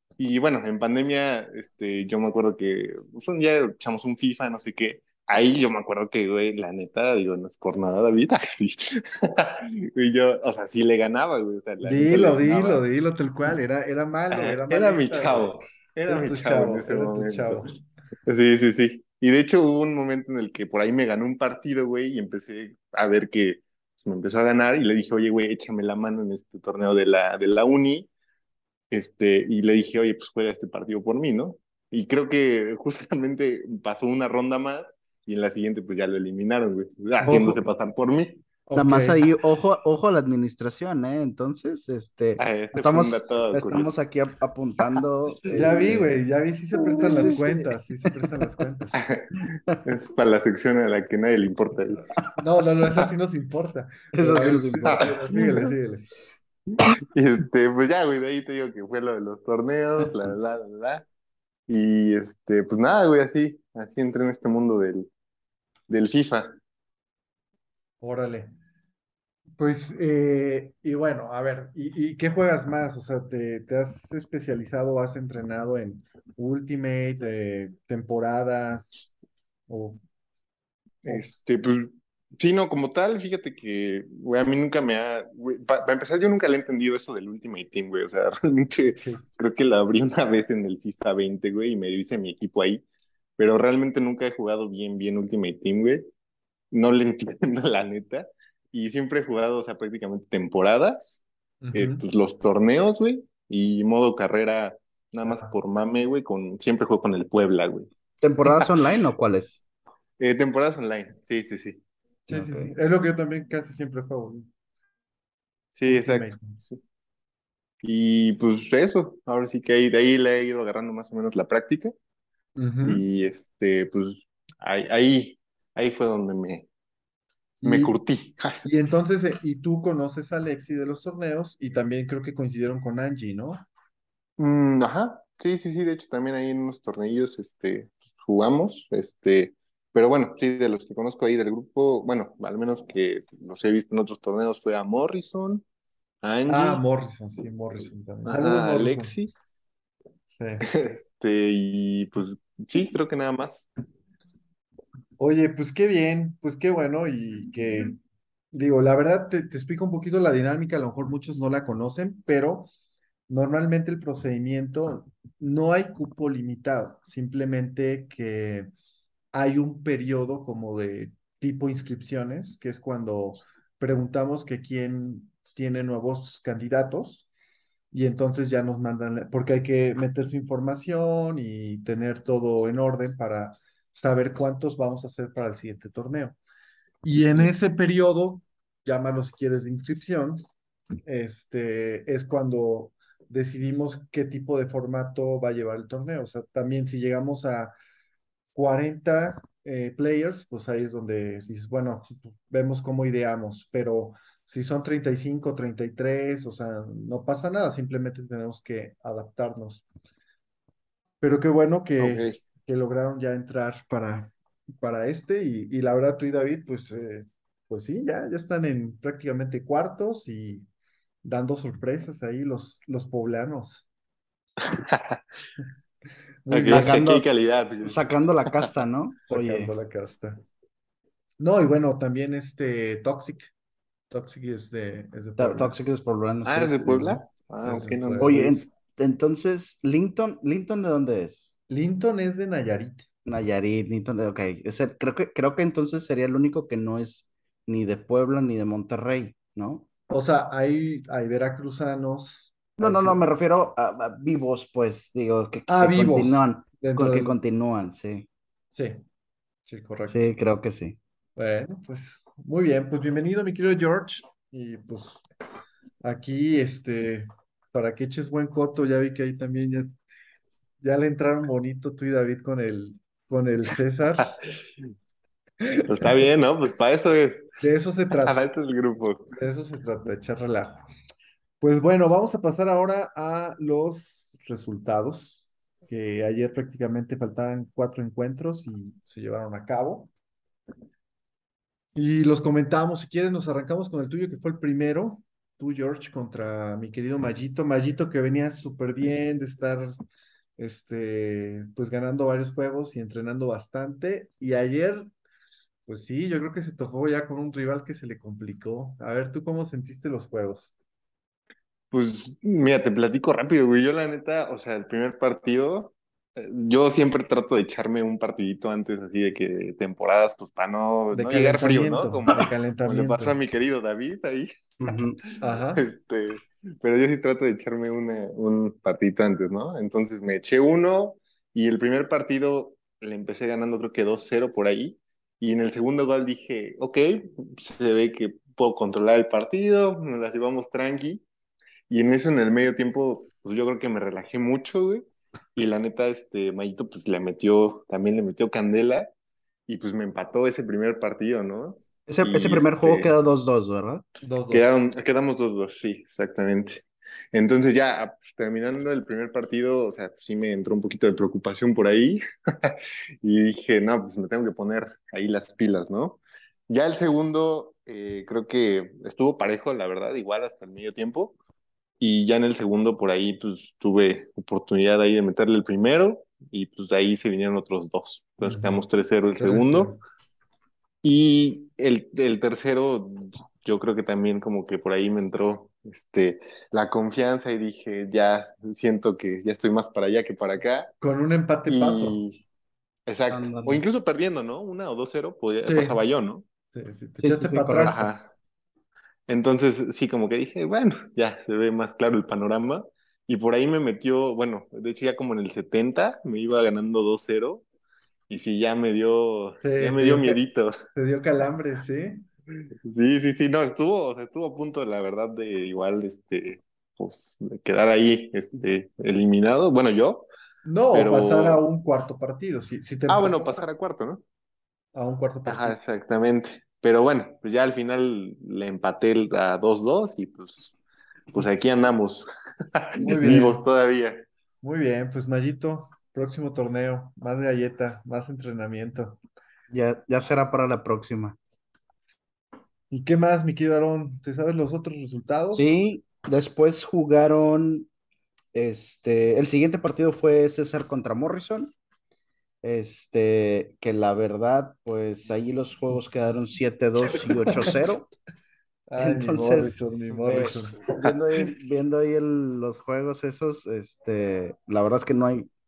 Y bueno, en pandemia, este, yo me acuerdo que pues, un día echamos un FIFA, no sé qué. Ahí yo me acuerdo que, güey, la neta, digo, no es por nada, David. Y yo, o sea, sí le ganaba, güey, o sea, la Dilo, dilo, dilo tal cual. Era, era malo, era Era mi chavo, era Era mi tu chavo en chavo, ese era tu momento. chavo. Sí, sí, sí. Y de hecho hubo un momento en el que por ahí me ganó un partido, güey, y empecé a ver que pues, me empezó a ganar y le dije, oye, güey, échame la mano en este torneo de la, de la uni. Este, y le dije, oye, pues juega este partido por mí, ¿no? Y creo que justamente pasó una ronda más y en la siguiente pues ya lo eliminaron, güey, haciéndose Ojo, pasar por mí. Nada más ahí, ojo, ojo a la administración, ¿eh? Entonces, este, Ah, este estamos, estamos aquí ap- apuntando, Ya vi, este, güey, ya vi, sí se prestan sí, las sí. cuentas, sí se prestan las cuentas. Es para la sección a la que nadie le importa. No, no, no, esa sí nos importa. Eso Pero sí nos importa. síguele, síguele. Y este, pues ya, güey, de ahí te digo que fue lo de los torneos, la, la, la, la. Y este, pues nada, güey, así, así entré en este mundo del, del FIFA. Órale. Pues, eh, y bueno, a ver, ¿y, y qué juegas más? O sea, ¿te, te has especializado, has entrenado en Ultimate, eh, temporadas, o, o- Este, pues, sí, no, como tal, fíjate que, güey, a mí nunca me ha, güey, para empezar, yo nunca le he entendido eso del Ultimate Team, güey, o sea, realmente sí, creo que lo abrí una vez en el FIFA 20, güey, y me hice mi equipo ahí, pero realmente nunca he jugado bien, bien Ultimate Team, güey, no le entiendo la neta, y siempre he jugado, o sea, prácticamente temporadas, eh, pues los torneos, güey, y modo carrera, nada más por mame, güey, con, siempre juego con el Puebla, güey. ¿temporadas online o cuáles? Eh, temporadas online, sí, sí, sí. Sí, sí, sí. Es lo que yo también casi siempre juego, Sí, Ultimate. exacto. sí. Y pues eso, ahora sí que ahí, de ahí le he ido agarrando más o menos la práctica y este, pues ahí, ahí, ahí fue donde me, me curtí. y entonces, eh, y tú conoces a Alexi de los torneos y también creo que coincidieron con Angie, ¿no? Mm, ajá, sí, sí, sí, de hecho también ahí en unos tornillos este, jugamos, este, pero bueno, sí, de los que conozco ahí del grupo, bueno, al menos que los he visto en otros torneos fue a Morrison, a Ah, Angie, Morrison, sí, Morrison también. Saludos, a. Alexi, Sí. este, y pues sí, creo que nada más. Oye, pues qué bien, pues qué bueno y que, digo, la verdad te, te explico un poquito la dinámica, a lo mejor muchos no la conocen, pero normalmente el procedimiento no hay cupo limitado, simplemente que hay un periodo como de tipo inscripciones, que es cuando preguntamos que quién tiene nuevos candidatos y entonces ya nos mandan, porque hay que meter su información y tener todo en orden para saber cuántos vamos a hacer para el siguiente torneo. Y en ese periodo, llámalo si quieres de inscripción, este, es cuando decidimos qué tipo de formato va a llevar el torneo. O sea, también si llegamos a 40 eh, players, pues ahí es donde dices, bueno, vemos cómo ideamos, pero si son 35, 33, o sea, no pasa nada, simplemente tenemos que adaptarnos. Pero qué bueno que, Ok. Que lograron ya entrar para, para este. Y, y la verdad, tú y David, pues, eh, pues sí, ya, ya están en prácticamente cuartos y dando sorpresas ahí los, los poblanos. Muy Aquí Sacando- hay calidad. Sacando la casta, ¿no? Oye, sacando la casta. No, y bueno, también este Toxic. Toxic es de, es de Puebla. Toxic es poblano. Ah, ¿es de Puebla? Ah, Es ok, de no, no Puebla. Oye, en- entonces, Linton, ¿Linton de dónde es? Linton es de Nayarit. Nayarit, Linton, ok. Ese- creo que, creo que entonces sería el único que no es ni de Puebla ni de Monterrey, ¿no? O sea, hay, hay veracruzanos. No, hay no, no, me refiero a, a vivos, pues, digo, que, Ah, que vivos. continúan, con- que del- continúan, sí. Sí, sí, correcto. Sí, creo que sí. Bueno, pues muy bien, pues bienvenido, mi querido George. Y pues aquí, este, para que eches buen coto, ya vi que ahí también ya, ya le entraron bonito tú y David con el, con el César. Pues está bien, ¿no? Pues para eso es. De eso se trata. Eso es el grupo. De eso se trata, de echar relajo. Pues bueno, vamos a pasar ahora a los resultados, que ayer prácticamente faltaban cuatro encuentros y se llevaron a cabo. Y los comentamos, si quieres nos arrancamos con el tuyo, que fue el primero, tú George contra mi querido Mayito, Mayito que venía súper bien de estar, este, pues ganando varios juegos y entrenando bastante, y ayer pues sí, yo creo que se topó ya con un rival que se le complicó. A ver, ¿tú cómo sentiste los juegos? Pues mira, te platico rápido, güey. Yo la neta, o sea, el primer partido, eh, yo siempre trato de echarme un partidito antes así de que temporadas, pues para no, no llegar frío, ¿no? Como, de como le pasó a mi querido David ahí. Ajá. Este, pero yo sí trato de echarme una- un partidito antes, ¿no? Entonces me eché uno y el primer partido le empecé ganando creo que 2-0 por ahí. Y en el segundo gol dije, ok, se ve que puedo controlar el partido, nos las llevamos tranqui. Y en eso, en el medio tiempo, pues yo creo que me relajé mucho, güey. Y la neta, este, Mayito, pues le metió, también le metió candela. Y pues me empató ese primer partido, ¿no? Ese, ese primer juego este- queda 2-2, ¿verdad? Dos, dos. Quedaron, quedamos 2-2, sí, exactamente. Entonces ya pues, terminando el primer partido, o sea, pues, sí me entró un poquito de preocupación por ahí y dije, no, pues me tengo que poner ahí las pilas, ¿no? Ya el segundo, eh, creo que estuvo parejo, la verdad, igual hasta el medio tiempo. Y ya en el segundo, por ahí, pues tuve oportunidad ahí de meterle el primero y pues de ahí se vinieron otros dos. Entonces quedamos 3-0 el segundo. Y el, el tercero, yo creo que también como que por ahí me entró este, la confianza y dije, ya siento que ya estoy más para allá que para acá. Con un empate paso. Y exacto. Ándale. O incluso perdiendo, ¿no? Una o dos cero, podía, Sí. pasaba yo, ¿no? Sí, sí, te Sí, echaste sí, sí, para atrás. Ajá. Entonces, sí, como que dije, bueno, ya se ve más claro el panorama. Y por ahí me metió, bueno, de hecho ya como en el 70 me iba ganando 2-0 y sí, ya me dio, Sí, ya me dio miedito. Te dio calambre, ¿sí? Sí, sí, sí, no, estuvo, o sea, estuvo a punto, la verdad, de igual, este, pues, de quedar ahí, este, eliminado, bueno, yo. No, Pero- pasar a un cuarto partido. Si, si te Ah, bueno, pasar a cuarto, ¿no? a un cuarto Ajá, partido. exactamente. Pero bueno, pues ya al final le empaté el- a 2-2 y pues, pues aquí andamos, Muy bien. vivos todavía. Muy bien, pues Mayito, próximo torneo, más galleta, más entrenamiento. Ya, ya será para la próxima. ¿Y qué más, mi querido Aarón? ¿Te sabes los otros resultados? Sí, después jugaron, este, el siguiente partido fue César contra Morrison, este, que la verdad, pues ahí los juegos quedaron 7-2 y 8-0. Ay, mi Entonces, Morrison, mi Eh, Morrison. viendo ahí, viendo ahí el- los juegos esos, este, la verdad es que no hay,